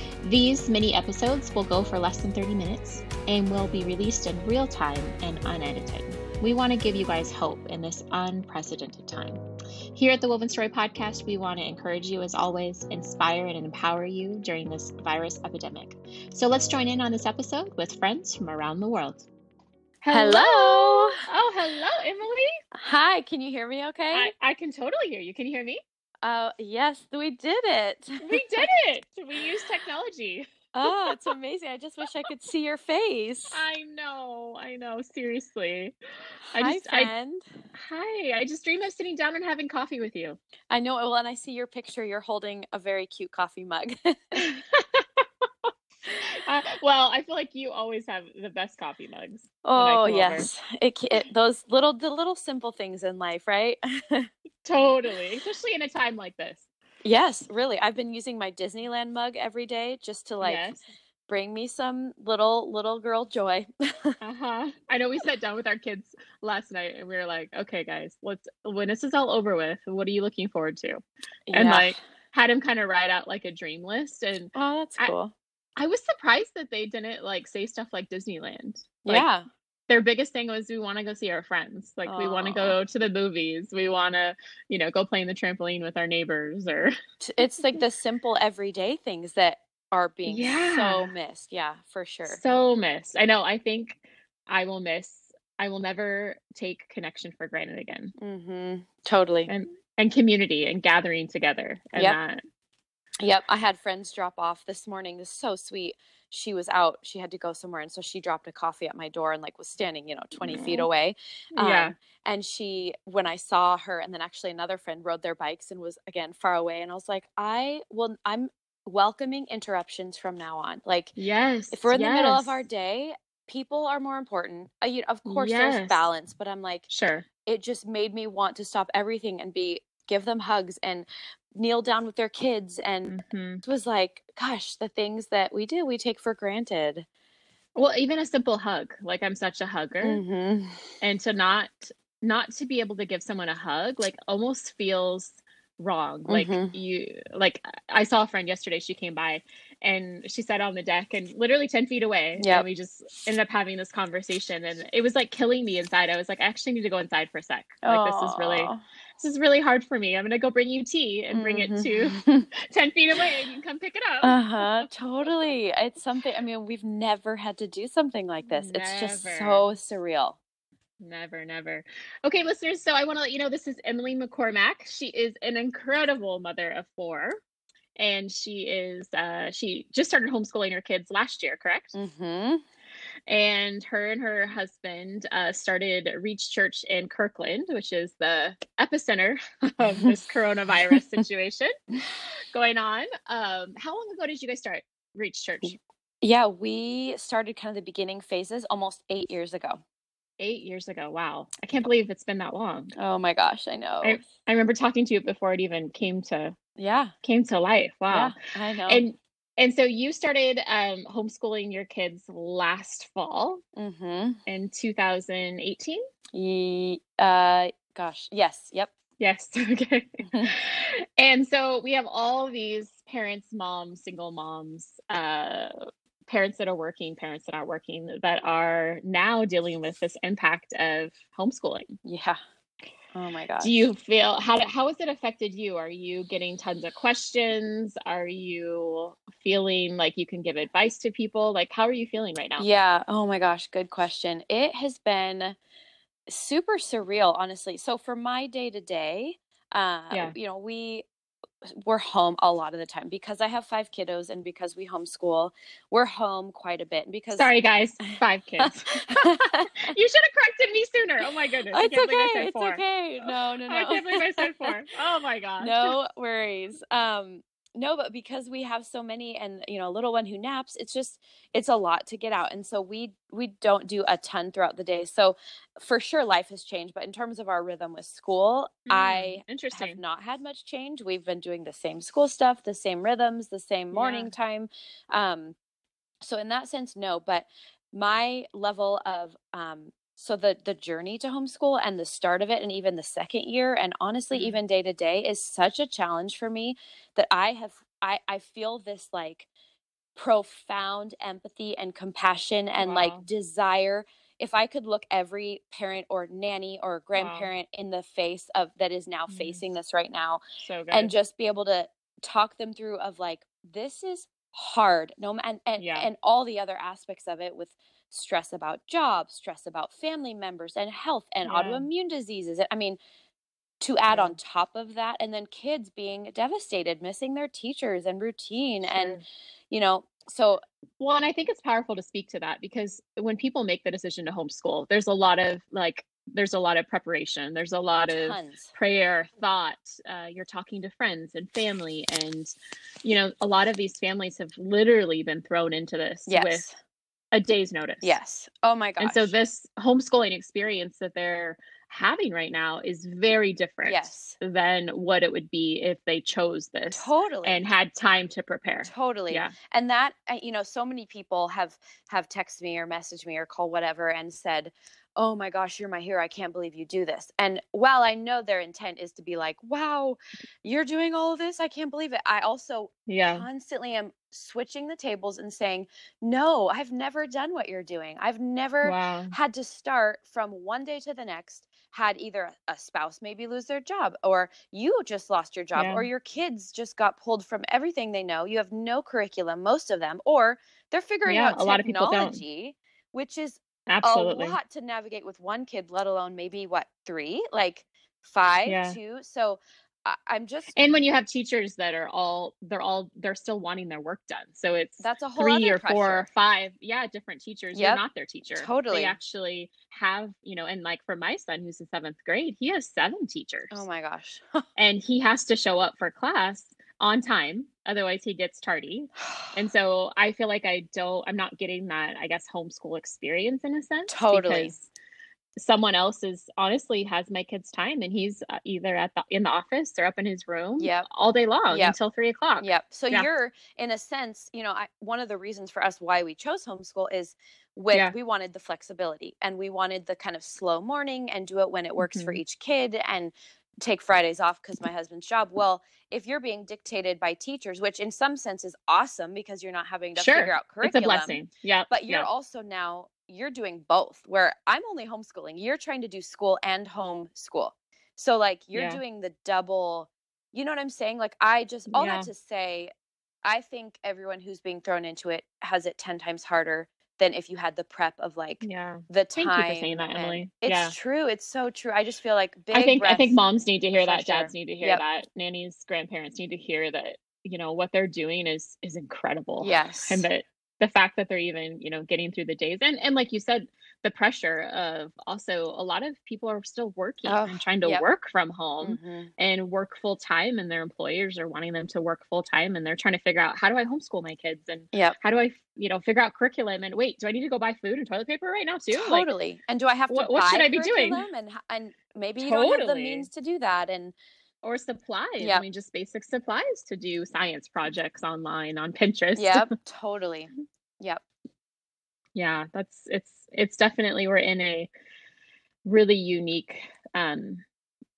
These mini episodes will go for less than 30 minutes and will be released in real time and unedited. We want to give you guys hope in this unprecedented time. Here at the Woven Story Podcast, we want to encourage you, as always, inspire and empower you during this virus epidemic. So let's join in on this episode with friends from around the world. Hello. Oh, hello, Emilie. Hi, can you hear me okay? I, I can totally hear you. Can you hear me? Uh, yes, we did it. We did it. We used technology. Oh, it's amazing. I just wish I could see your face. I know. I know. Seriously. Hi, I just, I, friend. hi. I just dream of sitting down and having coffee with you. I know. Well, and I see your picture. You're holding a very cute coffee mug. uh, well, I feel like you always have the best coffee mugs. oh, yes. It, it those little the little simple things in life, right? Totally. Especially in a time like this. Yes, really. I've been using my Disneyland mug every day just to like Yes. bring me some little little girl joy. Uh-huh. I know we sat down with our kids last night and we were like, okay, guys, let's when this is all over with, what are you looking forward to? And yeah. like had him kind of write out like a dream list. And Oh, that's I, cool. I was surprised that they didn't like say stuff like Disneyland. Like Yeah. Their biggest thing was we want to go see our friends. Like we want to go to the movies. We want to, you know, go play in the trampoline with our neighbors or it's like the simple everyday things that are being Yeah. so missed. Yeah, for sure. so missed. I know. I think I will miss I will never take connection for granted again. Mm-hmm. Totally. And and community and gathering together and Yep. that Yep. I had friends drop off this morning. This is so sweet. She was out. She had to go somewhere, and so she dropped a coffee at my door and like was standing, you know, twenty feet Aw. away. Yeah. Um, and she, when I saw her, and then actually another friend rode their bikes and was again far away, and I was like, I will. I'm welcoming interruptions from now on. Like Yes. if we're in the middle of our day, people are more important. Uh, you, of course, Yes. there's balance, but I'm like, Sure. it just made me want to stop everything and be give them hugs and kneel down with their kids and hmm it was like gosh the things that we do we take for granted Well, even a simple hug. Like I'm such a hugger mm-hmm. and to not not to be able to give someone a hug like almost feels wrong like Mm-hmm. you like i saw a friend yesterday she came by and she sat on the deck and literally 10 feet away yeah we just ended up having this conversation and it was like killing me inside i was like i actually need to go inside for a sec like this is really. This is really hard for me i'm gonna go bring you tea and bring it to Mhm. 10 feet away and you can come pick it up uh-huh totally it's something i mean we've never had to do something like this Never. it's just so surreal Never, never. Okay, listeners, so I want to let you know this is Emilie McCormack. She is an incredible mother of four. And she is uh she just started homeschooling her kids last year, correct? mm-hmm. And her and her husband uh started Reach Church in Kirkland, which is the epicenter of this coronavirus situation going on. Um how long ago did you guys start Reach Church? yeah we started kind of the beginning phases almost eight years ago 8 years ago. Wow. I can't believe it's been that long. oh my gosh i know I I remember talking to you before it even came to yeah came to life. Wow. yeah i know And and so you started um, homeschooling your kids last fall mm-hmm. in 2018. Ye- uh gosh yes yep Yes. Okay. and so we have all these parents, moms, single moms, uh, parents that are working, parents that aren't working, that are now dealing with this impact of homeschooling. yeah oh my gosh Do you feel how how has it affected you? Are you getting tons of questions? Are you feeling like you can give advice to people? Like how are you feeling right now? Yeah. Oh my gosh. Good question. It has been super surreal, honestly. So for my day to day, uh, Yeah. you know, we we're home a lot of the time because I have five kiddos and because we homeschool, we're home quite a bit. Because sorry guys, five kids. you should have corrected me sooner. Oh my goodness, it's okay. it's four. okay. No, no, no. I can't believe I said four. Oh my god. No worries. Um, no but because we have so many and you know a little one who naps it's just it's a lot to get out and so we we don't do a ton throughout the day so for sure life has changed but in terms of our rhythm with school mm, i interesting. have not had much change we've been doing the same school stuff the same rhythms the same morning yeah. time um so in that sense no but my level of um so the the journey to homeschool and the start of it and even the second year and honestly mm-hmm. even day to day is such a challenge for me that i have i i feel this like profound empathy and compassion and wow. like desire if i could look every parent or nanny or grandparent wow. in the face of that is now mm-hmm. facing this right now so and just be able to talk them through of like this is hard no and and, yeah. and all the other aspects of it with stress about jobs, stress about family members and health and yeah. autoimmune diseases. I mean, to add yeah. on top of that, and then kids being devastated, missing their teachers and routine. Sure. And, you know, so. Well, and I think it's powerful to speak to that because when people make the decision to homeschool, there's a lot of like, there's a lot of preparation there's a lot of prayer thought uh, you're talking to friends and family and you know a lot of these families have literally been thrown into this yes. with a day's notice. Yes. Oh my gosh. And so this homeschooling experience that they're having right now is very different yes. than what it would be if they chose this totally and had time to prepare totally yeah and that uh, you know so many people have have texted me or messaged me or called whatever and said oh my gosh, you're my hero. I can't believe you do this. And while I know their intent is to be like, wow, you're doing all of this, I can't believe it. I also yeah. constantly am switching the tables and saying, no, I've never done what you're doing. I've never wow. had to start from one day to the next had either a spouse maybe lose their job or you just lost your job yeah. or your kids just got pulled from everything they know you have no curriculum most of them or they're figuring yeah, out a lot of people don't. which is Absolutely. a lot to navigate with one kid, let alone maybe what three, like five, yeah. two. So I'm just and when you have teachers that are all they're all they're still wanting their work done, so it's that's a whole three or pressure. four or five, yeah, different teachers. Yep. You're not their teacher. Totally, they actually have you know, and like for my son who's in seventh grade, he has seven teachers. Oh my gosh, and he has to show up for class on time otherwise he gets tardy and so i feel like i don't i'm not getting that i guess homeschool experience in a sense totally because someone else is honestly has my kid's time and he's uh, either at the in the office or up in his room yep. all day long yep. until three o'clock yep so yeah. you're in a sense you know I, one of the reasons for us why we chose homeschool is when yeah. we wanted the flexibility and we wanted the kind of slow morning and do it when it works mm-hmm. for each kid and take Fridays off because my husband's job. Well, if you're being dictated by teachers, which in some sense is awesome because you're not having to sure. figure out curriculum. It's a blessing. Yeah. But you're yeah. also now you're doing both where I'm only homeschooling. You're trying to do school and home school. So like you're yeah. doing the double, you know what I'm saying? Like I just all yeah. that to say I think everyone who's being thrown into it has it 10 times harder than if you had the prep of like yeah the time. Thank you for saying that, Emilie. It's yeah. true. It's so true. I just feel like big. I think I think moms need to hear that. Sure. Dads need to hear yep. that. Nannies, grandparents need to hear that. You know what they're doing is is incredible. Yes, and that the fact that they're even you know getting through the days and and like you said the pressure of also a lot of people are still working oh, and trying to yep. work from home mm-hmm. and work full time and their employers are wanting them to work full time and they're trying to figure out how do I homeschool my kids and yep. how do I you know figure out curriculum and wait do I need to go buy food and toilet paper right now too totally like, and do I have to what, what should I be doing and and maybe you totally. don't have the means to do that and or supplies. Yep. I mean, just basic supplies to do science projects online on Pinterest. Yep, totally. Yep yeah that's it's it's definitely we're in a really unique um